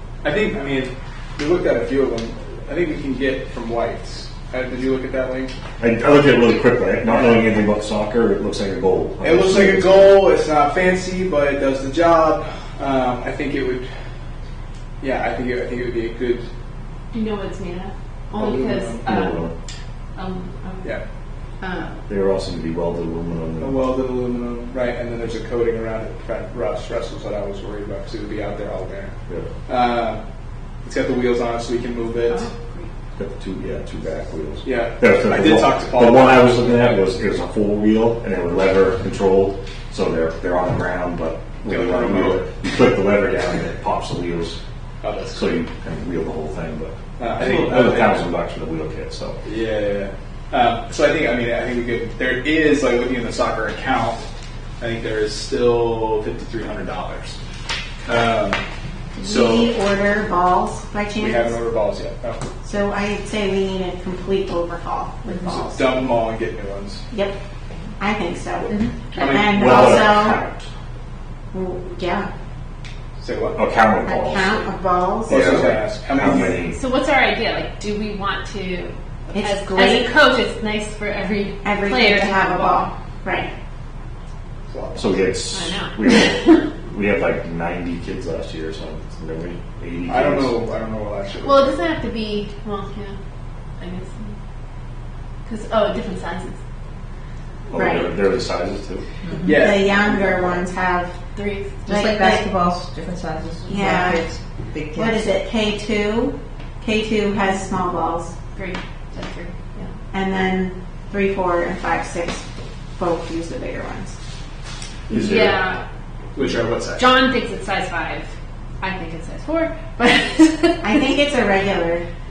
I think. I mean, we looked at a few of them. I think we can get from Whites. Uh, did you look at that link? I I looked at it really quickly, not knowing anything about soccer, it looks like a goal. It looks like a goal. It's not fancy, but it does the job. Um, I think it would. Yeah, I think it, I think it would be a good. Do you know what it's made of? Only because, uh, Aluminum. um, um, Yeah, uh, They are also going to be welded aluminum. a welded aluminum, right? And then there's a coating around it. In fact, rust. Rust was what I was worried about because it would be out there all winter. Yeah. Uh, it's got the wheels on, it so we can move it. oh, great. Got the two, yeah, two back wheels. Yeah. That's the- I did talk to Paul. The one I was looking at was, it was a four wheel and they were lever controlled, so they're, they're on the ground, but when Yeah, you want to remote. wheel it, you click the lever down and it pops the wheels, Oh, that's so you can wheel the whole thing, but. Uh, I It's think- a little- it's a thousand bucks for the wheel kit, so. Yeah, yeah, yeah. Uh, so I think I mean I think we could. There is like looking at the soccer account. I think there is still fifty three hundred dollars. Um, so we order balls by we haven't chance, ordered balls yet. Oh, so I'd say we need a complete overhaul with so balls. dump them all and get new ones. Yep, I think so. Mm-hmm. And I mean, then Well, also, account, well, yeah, Say what? account a of balls. count of balls. Yeah. I was gonna ask, how How many- many? So what's our idea? Like, do we want to? It's as, great. as a coach, it's nice for every Every player kid to have a ball. Right, So we had, s- I know. we had, we had like ninety kids last year or something, didn't we? Eighty I don't kids. know. I don't know what actually. Well, it doesn't have to be. Well, yeah, I guess. Because oh, different sizes. Oh, they're- Right. They're the sizes too. yeah. the um, younger ones have, Threes. Just Like like that- basketballs, different sizes. Yeah. Kids, Big kids. what is it, K two? K two has small balls, Three. Just three. Yeah. and then three, four, and five, six both use the bigger ones. Is there- yeah. Which are what's that? John thinks it's size five. I think it's size four. But I think it's a regular.